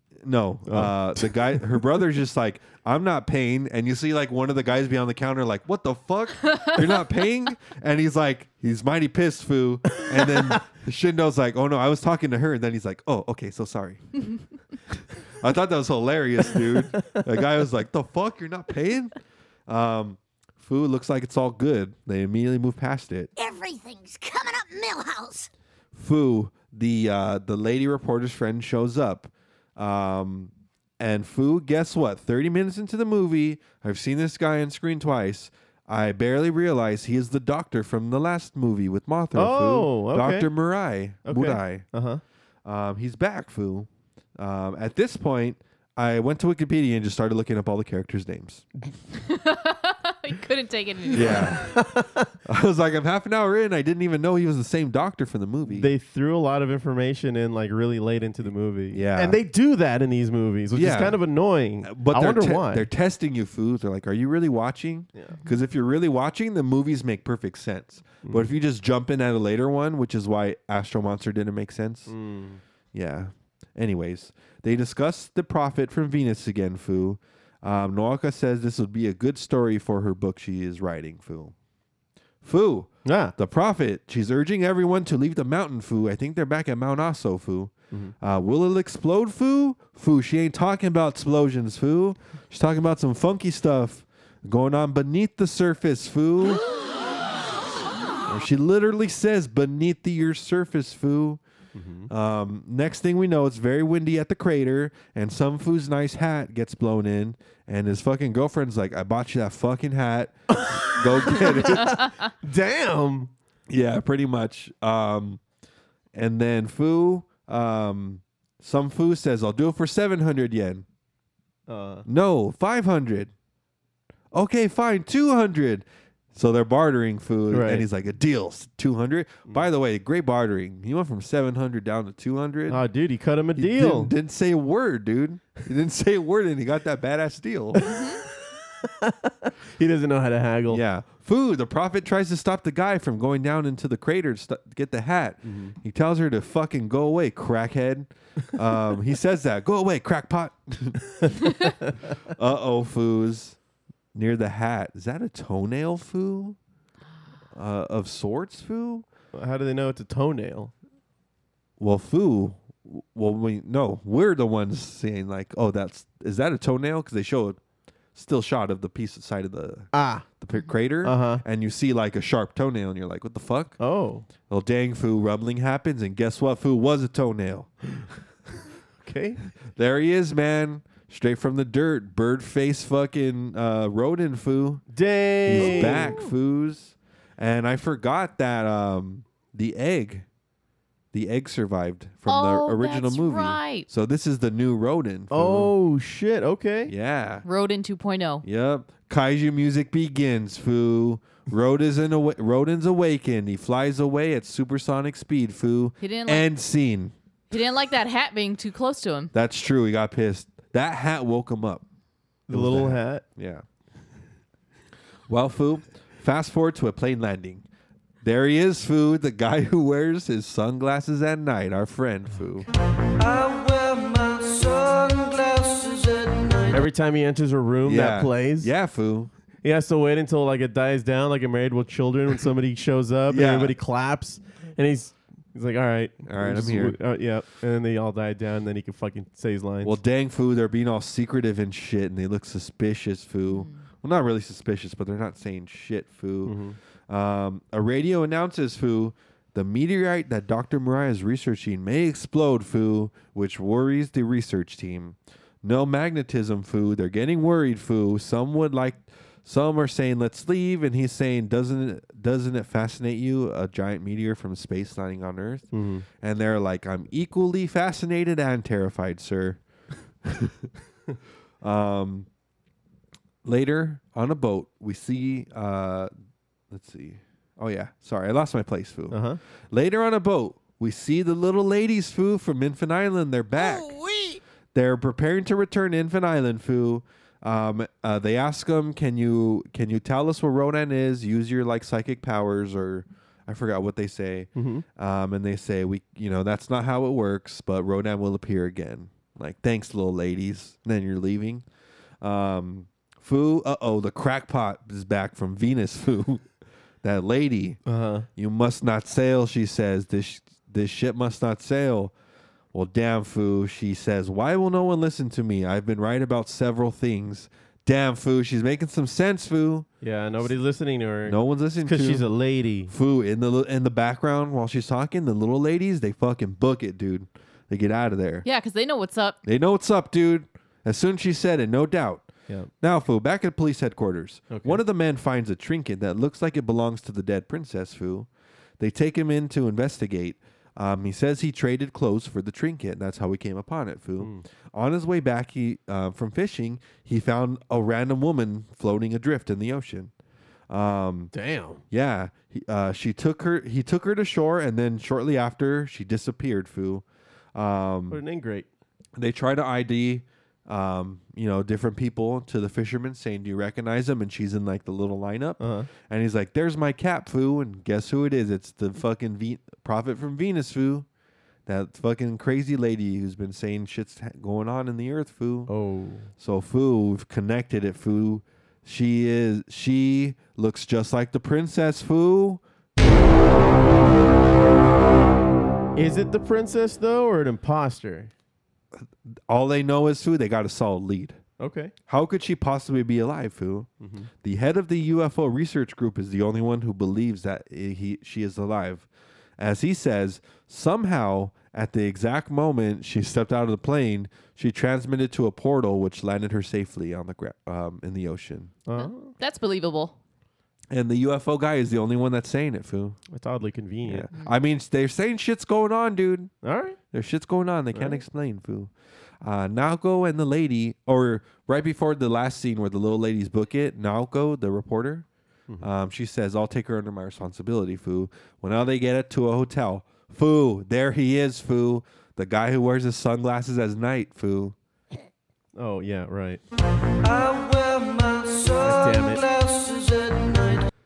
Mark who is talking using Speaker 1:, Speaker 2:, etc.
Speaker 1: No, uh, the guy, her brother's just like, I'm not paying, and you see like one of the guys behind the counter, like, what the fuck, you're not paying, and he's like, he's mighty pissed, foo, and then Shindo's like, oh no, I was talking to her, and then he's like, oh, okay, so sorry. I thought that was hilarious, dude. The guy was like, "The fuck, you're not paying?" Um, food looks like it's all good. They immediately move past it.
Speaker 2: Everything's coming up Millhouse.
Speaker 1: Foo, the uh, the lady reporter's friend, shows up. Um, and Foo, guess what? Thirty minutes into the movie, I've seen this guy on screen twice. I barely realize he is the doctor from the last movie with Mothra.
Speaker 3: Oh, okay.
Speaker 1: Doctor Murai.
Speaker 3: Okay.
Speaker 1: Murai.
Speaker 3: Uh huh.
Speaker 1: Um, he's back, Foo. Um, at this point, I went to Wikipedia and just started looking up all the characters' names.
Speaker 4: I couldn't take it anymore.
Speaker 1: Yeah. I was like, I'm half an hour in. I didn't even know he was the same doctor from the movie.
Speaker 3: They threw a lot of information in like really late into the movie.
Speaker 1: Yeah.
Speaker 3: And they do that in these movies, which is
Speaker 1: Yeah. Uh,
Speaker 3: kind of annoying.
Speaker 1: but
Speaker 3: I
Speaker 1: they're
Speaker 3: wonder
Speaker 1: te-
Speaker 3: why.
Speaker 1: They're testing you, fools. They're like, are you really watching? Because if you're really watching, the movies make perfect sense. But
Speaker 3: Mm.
Speaker 1: if you just jump in at a later one, which is why Astro Monster didn't make sense.
Speaker 3: Mm.
Speaker 1: Yeah. Anyways, they discuss the prophet from Venus again, Foo. Um, Noaka says this would be a good story for her book she is writing, Foo. Fu,
Speaker 3: Yeah.
Speaker 1: the prophet, she's urging everyone to leave the mountain, Fu. I think they're back at Mount Osso, Fu. Uh, will it explode, Fu? Fu, she ain't talking about explosions, Fu. She's talking about some funky stuff going on beneath the surface, Fu. Or she literally says beneath the earth's surface, Foo. Um, next thing we know, it's very windy at the crater, and some Foo's nice hat gets blown in, and his fucking girlfriend's like, "I bought you that fucking hat. Go get it."
Speaker 3: Damn.
Speaker 1: yeah, pretty much. Um, and then Foo, um, some Foo says, "I'll do it for seven hundred yen."
Speaker 3: Uh,
Speaker 1: No, five hundred. Okay, fine, two hundred. So they're bartering food,
Speaker 3: Right.
Speaker 1: and he's like, "A deal, two hundred. By the way, great bartering. He went from seven hundred down to two hundred.
Speaker 3: oh, dude, he cut him a
Speaker 1: he
Speaker 3: deal.
Speaker 1: Didn't, didn't say a word, dude. He didn't say a word, and he got that badass deal.
Speaker 3: He doesn't know how to haggle.
Speaker 1: yeah. Food. The prophet tries to stop the guy from going down into the crater to st- get the hat. He tells her to fucking go away, crackhead. Um, he says that. Go away, crackpot. uh oh, foos. Near the hat. Is that a toenail foo? Uh, of sorts, foo?
Speaker 3: How do they know it's a toenail?
Speaker 1: Well, foo. w- Well, we no, we're the ones saying like, oh, that's is that a toenail? Because they show a still shot of the piece side of the
Speaker 3: Ah.
Speaker 1: the p- crater,
Speaker 3: Uh-huh.
Speaker 1: and you see like a sharp toenail, and you're like, what the fuck?
Speaker 3: Oh.
Speaker 1: Well, dang, foo, rumbling happens, and guess what? Foo was a toenail.
Speaker 3: Okay.
Speaker 1: There he is, man, straight from the dirt, bird face, fucking uh, rodent, foo. He's
Speaker 3: Dang.
Speaker 1: back, foos. And I forgot that um, the egg, the egg survived from
Speaker 4: Oh,
Speaker 1: the original
Speaker 4: that's
Speaker 1: movie.
Speaker 4: right.
Speaker 1: So this is the new rodent. foo.
Speaker 3: Oh shit. Okay.
Speaker 1: yeah.
Speaker 4: Rodin 2.0.
Speaker 1: Yep. Kaiju music begins, foo. Rodin's, an awa- Rodin's awakened. He flies away at supersonic speed, foo.
Speaker 4: He didn't like-
Speaker 1: End scene.
Speaker 4: He didn't like that hat being too close to him.
Speaker 1: That's true. He got pissed. That hat woke him up.
Speaker 3: The little hat.
Speaker 1: Yeah. Well, Foo, fast forward to a plane landing. There he is, Foo, the guy who wears his sunglasses at night, our friend Foo.
Speaker 5: I wear my sunglasses at night.
Speaker 3: Every time he enters a room that plays,
Speaker 1: Yeah, Foo.
Speaker 3: he has to wait until like it dies down, like in Married with Children, when somebody shows up and
Speaker 1: Yeah.
Speaker 3: everybody claps, and he's he's like, "All right,
Speaker 1: All right, I'm
Speaker 3: Just
Speaker 1: here."
Speaker 3: w- uh, yeah, and then they all die down, and then he can fucking say his lines.
Speaker 1: Well, dang, Foo, they're being all secretive and shit, and they look suspicious, Foo. Well, not really suspicious, but they're not saying shit, Foo. Um, a radio announces, Foo, the meteorite that Dr. Mariah is researching may explode, Foo, which worries the research team. No magnetism, Foo. They're getting worried, Foo. Some would like. Some are saying let's leave, and he's saying doesn't it, doesn't it fascinate you a giant meteor from space landing on Earth? And they're like I'm equally fascinated and terrified, sir. later on a boat we see uh let's see oh yeah sorry i lost my place foo
Speaker 3: uh huh.
Speaker 1: later on a boat we see the little ladies foo from infant island they're back they're preparing to return to infant island foo um, uh, they ask them, "Can you can you tell us where Ronan is? Use your like psychic powers, or I forgot what they say." Um, and they say, "We, you know, that's not how it works, but Ronan will appear again." Like, thanks, little ladies. And then you're leaving. Um, Foo, uh oh, the crackpot is back from Venus. Foo, that lady, uh-huh. you must not sail. She says this this ship must not sail. Well, damn, Foo, she says. Why will no one listen to me? I've been right about several things. Damn, Foo, she's making some sense. Foo,
Speaker 3: Yeah, nobody's listening to her.
Speaker 1: no one's listening
Speaker 3: because
Speaker 1: to.
Speaker 3: she's a lady.
Speaker 1: Foo in the li- in the background while she's talking. The little ladies, they fucking book it, dude. They get out of there.
Speaker 4: Yeah, because they know what's up.
Speaker 1: They know what's up, dude. As soon as she said it, no doubt.
Speaker 3: Yeah.
Speaker 1: Now, Fu, back at police headquarters, one of the men finds a trinket that looks like it belongs to the dead princess, Fu. They take him in to investigate. Um, he says he traded clothes for the trinket. and That's how we came upon it, Fu. On his way back he, uh, from fishing, he found a random woman floating adrift in the ocean. Um,
Speaker 3: Damn.
Speaker 1: Yeah, he, uh, she took her. He took her to shore, and then shortly after, she disappeared. Fu. Um,
Speaker 3: What an ingrate.
Speaker 1: they try to ID, um, you know, different people to the fisherman, saying, "Do you recognize him?" And she's in like the little lineup, and he's like, "There's my cap, foo." And guess who it is? It's the fucking ve- prophet from Venus, foo. That fucking crazy lady who's been saying shit's ha- going on in the earth, foo.
Speaker 3: Oh.
Speaker 1: So foo, we've connected it, foo. She is. She looks just like the princess. Foo.
Speaker 3: Is it the princess though, or an imposter?
Speaker 1: All they know is Foo. They got a solid lead.
Speaker 3: Okay.
Speaker 1: How could she possibly be alive, Foo? The head of the UFO research group is the only one who believes that i- he she is alive. As he says, somehow at the exact moment she stepped out of the plane, she transmitted to a portal which landed her safely on the gra- um, in the ocean.
Speaker 4: That's believable.
Speaker 1: And the UFO guy is the only one that's saying it, Foo.
Speaker 3: It's oddly
Speaker 1: Yeah.
Speaker 3: convenient.
Speaker 1: I mean, they're saying shit's going on, dude.
Speaker 3: All right.
Speaker 1: There's shit's going on. They can't explain, foo. Uh, Naoko and the lady, or right before the last scene where the little ladies book it, Naoko, the reporter, um, she says, I'll take her under my responsibility, foo. Well, now they get it to a hotel. Foo, there he is, foo. The guy who wears his sunglasses at night, foo.
Speaker 3: Oh yeah, right.
Speaker 5: I wear my sunglasses at night.